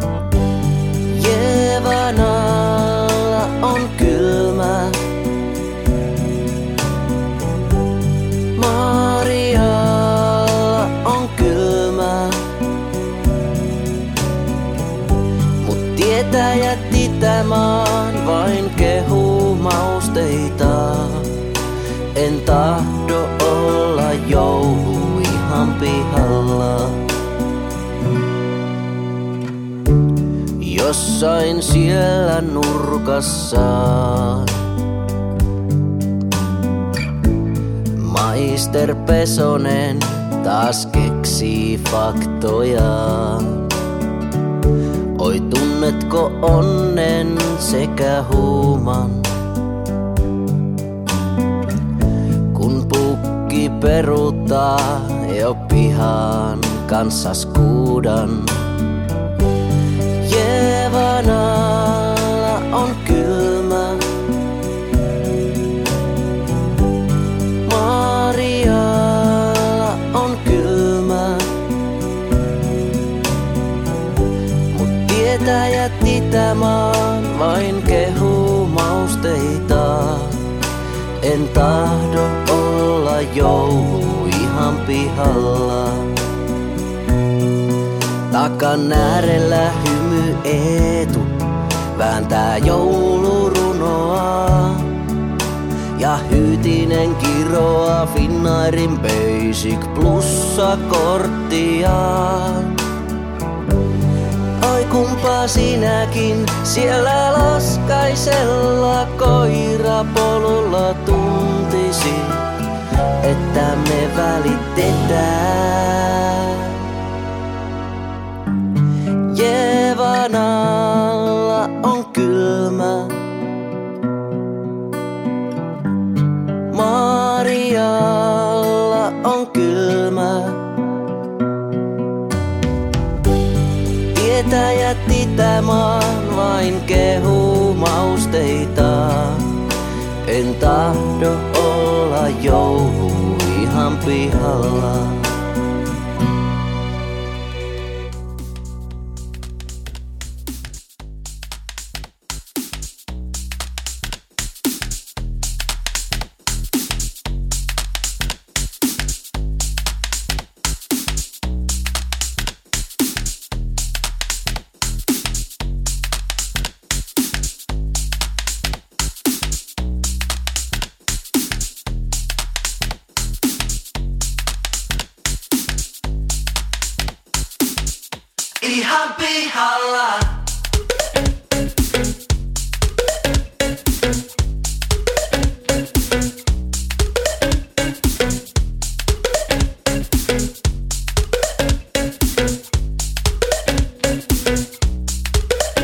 Jeevan alla on kylmä. Marialla on kylmä. Mut tietäjät itämaan vain kehuu mausteita. En tahdo olla joulu ihan pihalla. jossain siellä nurkassa. Maister Pesonen taas keksii faktoja. Oi tunnetko onnen sekä huuman? Kun pukki peruuttaa jo pihan kanssa skuudan. Jeevan alla on kylmä. Marialla on kylmä. Mut tietäjät itämaan vain kehuu mausteita. En tahdo olla joulu ihan pihalla. Takan äärellä hymy etu vääntää joulurunoa. Ja hyytinen kiroa Finnairin Basic plussa korttiaan. Oi kumpa sinäkin siellä laskaisella koirapolulla tuntisit, että me välitetään. Jeevan alla on kylmä. Marialla on kylmä. Tietäjät itämaan vain kehuu mausteita. En tahdo olla joulu ihan pihalla. ihan pihalla.